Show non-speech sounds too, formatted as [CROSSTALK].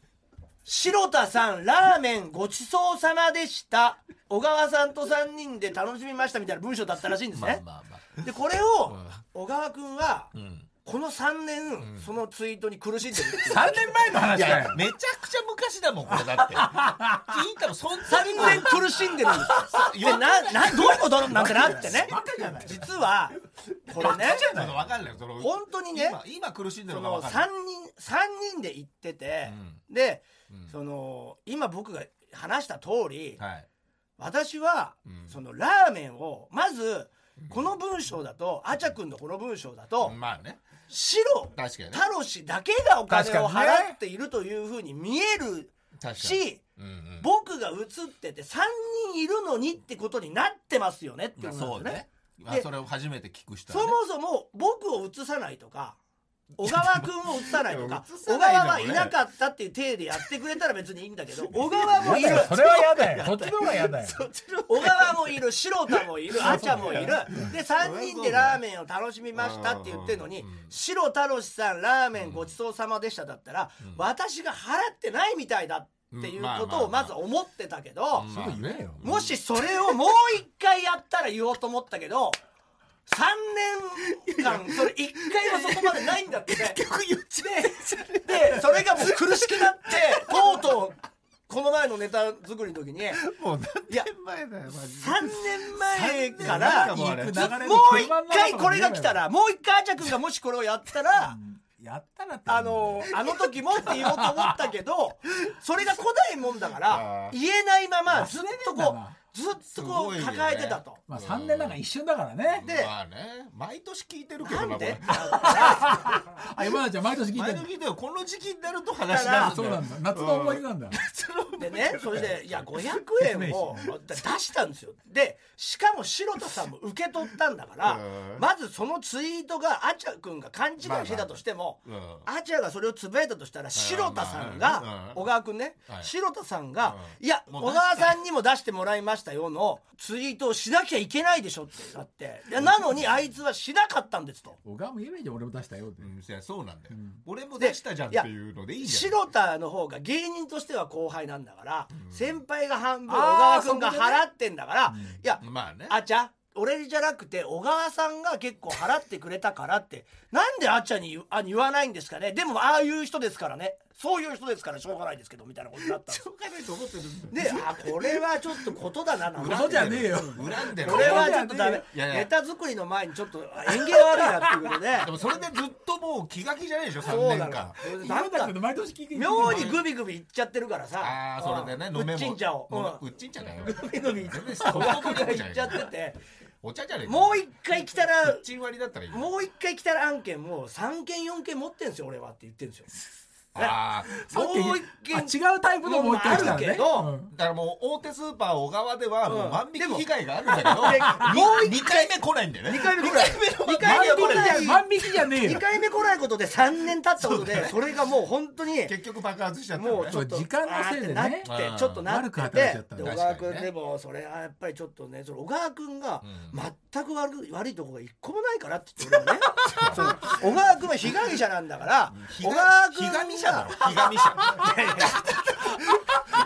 白田さんラーメンごちそうさまでした小川さんと3人で楽しみましたみたいな文章だったらしいんですまあね、まあまあでこれを小川君は、うんこの3年、そのツイートに苦しんでるっていう3年前のい話だやよめちゃくちゃ昔だもんこれ [LAUGHS] だって聞いたのそんな3年苦しんでるんですよ。でなな [LAUGHS] どういうことなんかなってね。実はこれね [LAUGHS] なんかわかんないよその本当にね今今苦しんでそるのがのわか3んない人三人で行ってて、で、その今僕が話した通り、はい私は、んそのラーメンをまずこの文章だと、あちゃくんのこの文章だと、まあね白確かにねたろしだけがお金を確かにね払っているというふうに見える確かにし、うんうん僕が写ってて3人いるのにってことになってますよねってまあことなんですよそうねね。まあでそれを初めて聞く人そはもねそも僕を写さないとか小川君を写さないと [LAUGHS] いやか写さ小ないの川もねがいなかったっていう体でやってくれたら別にいいんだけ [LAUGHS] ど小川もいるそれは嫌だよそっちの方が嫌だよ [LAUGHS] 小川もいる白田もいるあちゃもいるで3人でラーメンを楽しみましたって言ってるのにう「ん白太郎さんラーメンごちそうさまでした」だったら私が払ってないみたいだっていうことをまず思ってたけどまあね言えよもしそれをもう一回やったら言おうと思ったけど3年間それ一回もそこまでないんだって結局言ってでそれがもう苦しくなってとうとうこの前のネタ作りの時にもういや前だよマジ3年前かなんらかももうあれ行く流れでう一回これが来たらもう一回あちゃくんがもしこれをやったらやったらってあのあの時もって言おうと思ったけどそれが来ないもんだから言えないままずっとこうずっとこすごいうよね抱えてたと。まあ3年なんか一瞬だからねでまあね毎年聞いてるけどなんこでれあ今田ちゃん毎年聞いて毎る年聞いてるよこの時期になると話だかがらそうなんだ夏の終わりなんだでねそれでい [LAUGHS] や500円を出したんですよでしかも白田さんも受け取ったんだからうんまずそのツイートがあちゃくんが勘違いしてたとしても、まあまあちゃがそれをつぶやいたとしたら白田さんが、まあうん小川君ね、はい白田さんが、いやも小う出し川さんにも出してもらいましたよのツイートをしなきゃいけないでしょってなっていやなのにあいつはしなかったんですと。小川も言えばいいじゃん俺も出したよってうんいやそうなんだよ俺も出したじゃんっていうのでいいじゃん白田の方が芸人としては後輩なんだから、先輩が半分小あ川ー君がそこでね払ってんだから、いや、まあねあちゃ俺じゃなくて小川さんが結構払ってくれたからって [LAUGHS] なんであっちゃんに言うあ言わないんですかねでもああいう人ですからねそういう人ですからしょうがないですけどみたいなことになったんですよかないと思ってるんだよであこれはちょっとことだななんてことじゃねえよ恨んでるこれはちょっとダメいやいやネタ作りの前にちょっと演芸悪いなっていうことで [LAUGHS] でもそれでずっともう気が気じゃないでしょ3そう年なの間それでな今ん田か君毎年聞いてる妙にグビグビいっちゃってるからさああそれでねうん飲めうっちんちゃを、う、うんっちんちゃだよグビグビいっちゃって小小学学が校いじゃっないちゃっててお茶じゃねえかもう一回来たらうっちん割りだったらいいよもう一回来たら案件もう3件4件持ってんすよ俺はって言ってるんですよああさっきもう一軒あ違うタイプのもう一あ回る来たのけねどうんだからもう大手スーパー小川ではもう万で引もき被害があるんだけど、2回目来ないんだよね。 2回目来ない2回目は来ない万引きじゃねえ2よ回目来ないことで3年経ったことでそれがもう本当に結局爆発しちゃったものうねちょっと時間のせいでねあーってなってちょっとな悪くって働いちゃったてでんだ小川確か君にでねもそれはやっぱりちょっとねその小川君がうん全く悪く悪いとこが一個もないからって言って俺 [LAUGHS] はねその小川君は被害者なんだからひ小が川君ひががみ者だろ。ひがみ者。 [LAUGHS]